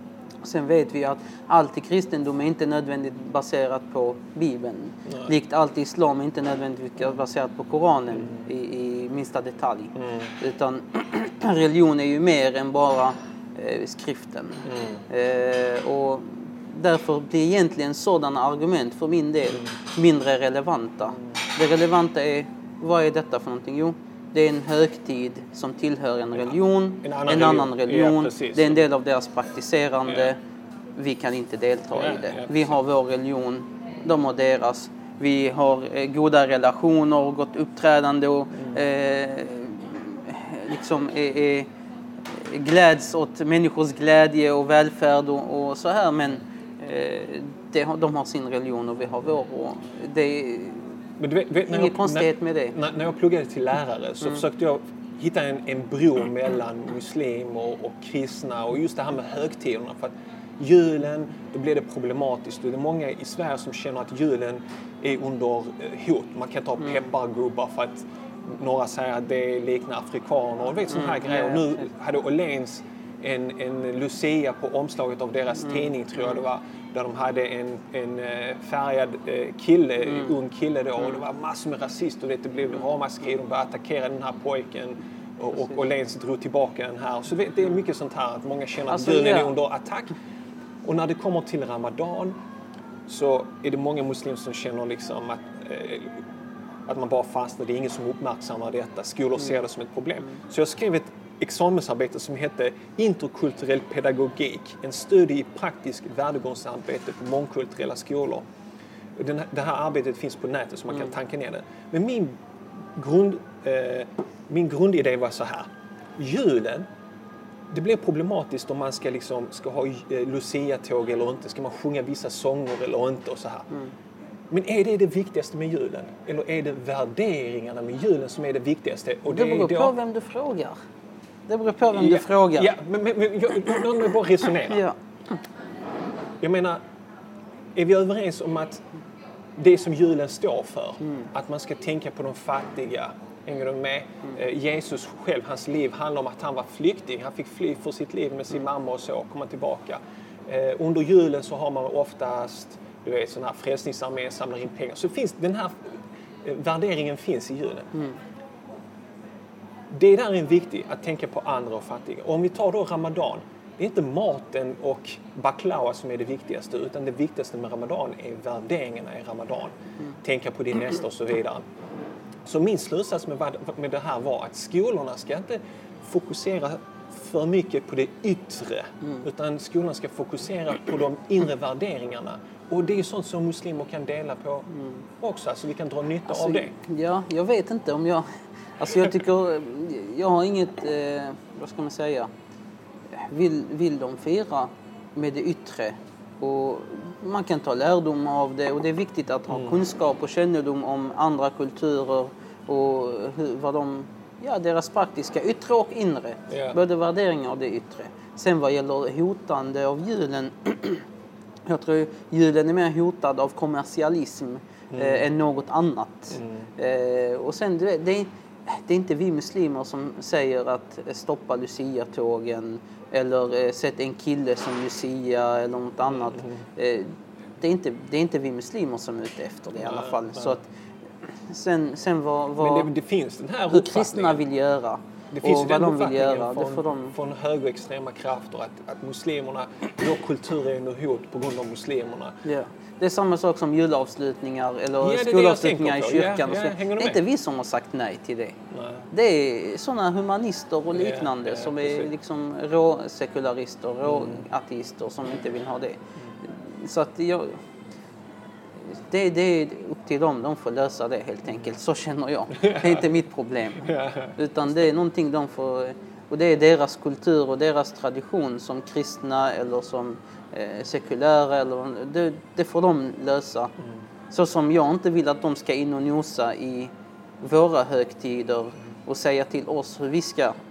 Sen vet vi att allt i kristendom är inte nödvändigt baserat på Bibeln. Likt allt i islam är inte nödvändigt baserat på Koranen Mm. i, i minsta detalj. Utan religion är ju mer än bara eh, skriften. Eh, och därför blir egentligen sådana argument för min del mindre relevanta. Det relevanta är, vad är detta för någonting? Jo, det är en högtid som tillhör en religion, En en annan annan, religion. Ja, det är en del av deras praktiserande. Ja. Vi kan inte delta Ja, i det. Vi har vår religion, de har deras. Vi har eh, goda relationer, gott uppträdande och Mm. eh, liksom är, är, gläds åt människors glädje och välfärd och, och så här. Men eh, det, har- de har sin religion och vi har vår. Och det är Men du vet, vet, när jag- konstighet med det. När, när jag pluggade till lärare så Mm. försökte jag hitta en, en bro mellan muslimer och kristna och just det här med högtiderna. För att julen, då blir det problematiskt och det är många i Sverige som känner att julen är under eh, hot. Man kan ta Mm. peppargubbar för att några säger att det liknar afrikaner och vet sådana här grejer. Och nu hade Åhléns en, en Lucia på omslaget av deras tidning tror jag det var. Där de hade en, en eh, färgad eh, kille, ung kille då och det var massor med rasister. Det blev ramaskri, de började attackera den här pojken. Och, Åhléns drog tillbaka den här. Så det, det är mycket sånt här att många känner att Alltså, julen är under attack. Och när det kommer till Ramadan så är det många muslimer som känner liksom att, eh, att man bara fastnar. Det är ingen som uppmärksammar detta. Skolor ser det som ett problem. Så jag skrev ett examensarbete som hette Interkulturell pedagogik. En studie i praktisk värdegrundsarbete på mångkulturella skolor. Den det här arbetet finns på nätet så man kan tanka ner det. Men min, grund, eh, min grundidé var så här. Julen det blir problematiskt om man ska, liksom, ska ha eh, Lucia-tåg eller inte. Ska man sjunga vissa sånger eller inte och så här. Men är det det viktigaste med julen? Eller är det värderingarna med julen som är det viktigaste? Och Det är beror då- på vem du frågar. Det beror på vem ja, du frågar. Ja, men, men, men jag, låt mig bara resonera. Ja. Jag menar, är vi överens om att det som julen står för, Mm. att man ska tänka på de fattiga, hänger du med? Eh, Jesus själv, hans liv handlar om att han var flykting. Han fick fly för sitt liv med sin Mm. mamma och så, komma tillbaka. Eh, under julen så har man oftast, du vet, sån här frälsningsarmén samlar in pengar. Så finns den här eh, värderingen finns i julen. Mm. Det där är viktigt, att tänka på andra och fattiga. Och om vi tar då Ramadan, det är inte maten och baklava som är det viktigaste, utan det viktigaste med Ramadan är värderingarna i Ramadan. Tänka på din nästa och så vidare. Så min slutsats med, vad- med det här var att skolorna ska inte fokusera för mycket på det yttre, utan skolan ska fokusera på de inre värderingarna. Och det är sånt som muslimer kan dela på också, alltså vi kan dra nytta Alltså, av det. Ja, jag vet inte om jag... Alltså jag tycker... Jag har inget... Eh, vad ska man säga? Vill, vill de fira med det yttre? Och man kan ta lärdom av det och det är viktigt att ha kunskap och kännedom om andra kulturer och hur, vad de... Ja, deras praktiska yttre och inre. Ja. Både värderingar och det yttre. Sen vad gäller hotande av julen Jag tror julen är mer hotad av kommersialism eh, än något annat. Eh, och sen, det, är, det är inte vi muslimer som säger att eh, stoppa Lucia-tågen eller eh, sätt en kille som Lucia eller något annat. Eh, det, är inte, det är inte vi muslimer som är ute efter det i alla fall. Så att, sen, sen vad, Men vad, det, det finns den här hur kristna vill göra Det finns och ju vad den de vill göra, från, det får de... från högerextrema krafter att, att muslimerna, vår kultur är under hot på grund av muslimerna. Ja. Det är samma sak som julavslutningar eller Ja, skolavslutningar i. Ja, kyrkan. och ja, du det är inte vi som har sagt nej till det. Nej. Det är sådana humanister och liknande ja, som är precis. Liksom råsekularister, råateister som inte vill ha det. Så att jag... Det, det är upp till dem, de får lösa det helt enkelt. Så känner jag. Det är inte mitt problem. Utan det är någonting de får Och det är deras kultur och deras tradition som kristna eller som eh, sekulära. Eller, det, det får de lösa. Mm. Så som jag inte vill att de ska in och nosa i våra högtider och säga till oss hur vi ska